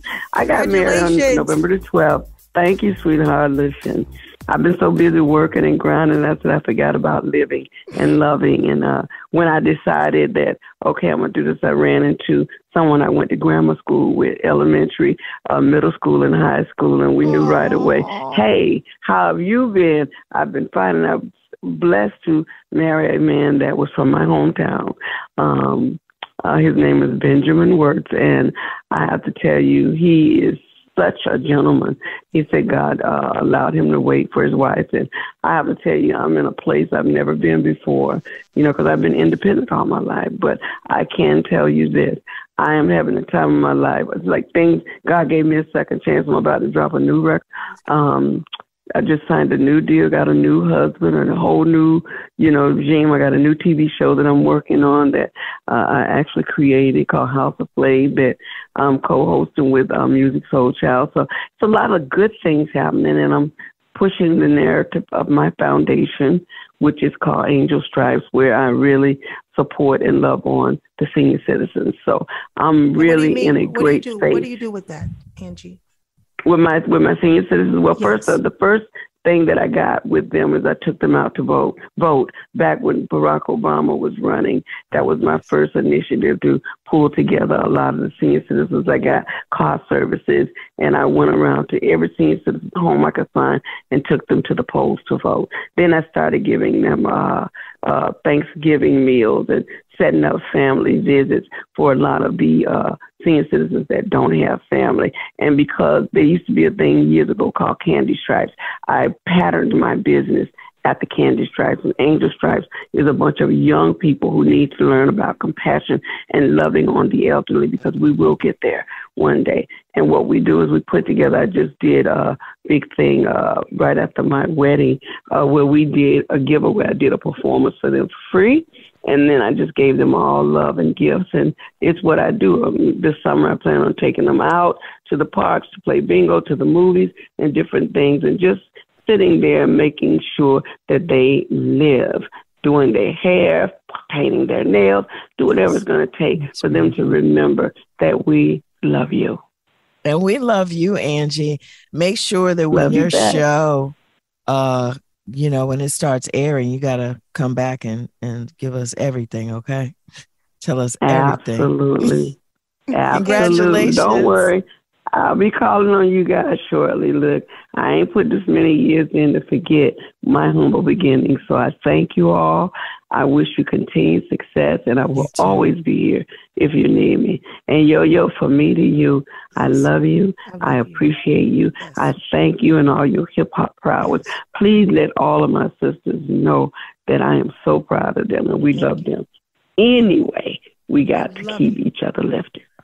I got married on November the 12th. Thank you, sweetheart. Listen, I've been so busy working and grinding that's that I forgot about living and loving. And uh, when I decided that, okay, I'm going to do this, I ran into someone I went to grammar school with, elementary, uh, middle school, and high school. And we knew right away, hey, how have you been? I've been finding I'm blessed to marry a man that was from my hometown. Um, uh, his name is Benjamin Wirtz, and I have to tell you, he is such a gentleman. He said God uh, allowed him to wait for his wife, and I have to tell you, I'm in a place I've never been before. You know, because I've been independent all my life, but I can tell you this: I am having the time of my life. It's like things God gave me a second chance. I'm about to drop a new record. Um, I just signed a new deal, got a new husband, and a whole new, you know, regime. I got a new TV show that I'm working on that uh, I actually created called House of Play that I'm co-hosting with uh, Musiq Soulchild. So it's a lot of good things happening, and I'm pushing the narrative of my foundation, which is called Angel Stripes, where I really support and love on the senior citizens. So I'm What do you really in a what great do- space What do you do with that, Angie? With my with my senior citizens. Well, first uh, the first thing that I got with them is I took them out to vote. Vote back when Barack Obama was running. That was my first initiative to pull together a lot of the senior citizens. I got car services, and I went around to every senior citizen home I could find and took them to the polls to vote. Then I started giving them uh, uh, Thanksgiving meals and setting up family visits for a lot of the uh, senior citizens that don't have family. And because there used to be a thing years ago called Candy Stripes, I patterned my business at the Candy Stripes. And Angel Stripes is a bunch of young people who need to learn about compassion and loving on the elderly because we will get there one day. And what we do is we put together, I just did a big thing uh, right after my wedding uh, where we did a giveaway. I did a performance for them free. And then I just gave them all love and gifts. And it's what I do. Um, this summer, I plan on taking them out to the parks to play bingo, to the movies, and different things, and just sitting there making sure that they live, doing their hair, painting their nails, do whatever it's going to take for them to remember that we love you. And we love you, Angie. Make sure that when Love your back. show, uh, you know, when it starts airing, you gotta come back and and give us everything, okay? Tell us everything. Absolutely. Absolutely. Congratulations. Don't worry. I'll be calling on you guys shortly. Look, I ain't put this many years in to forget my humble beginnings. So I thank you all. I wish you continued success, and I will always be here if you need me. And yo, yo, from me to you, I love you. I appreciate you. I thank you and all your hip hop prowess. Please let all of my sisters know that I am so proud of them and we love them. Anyway, we got to keep each other lifted.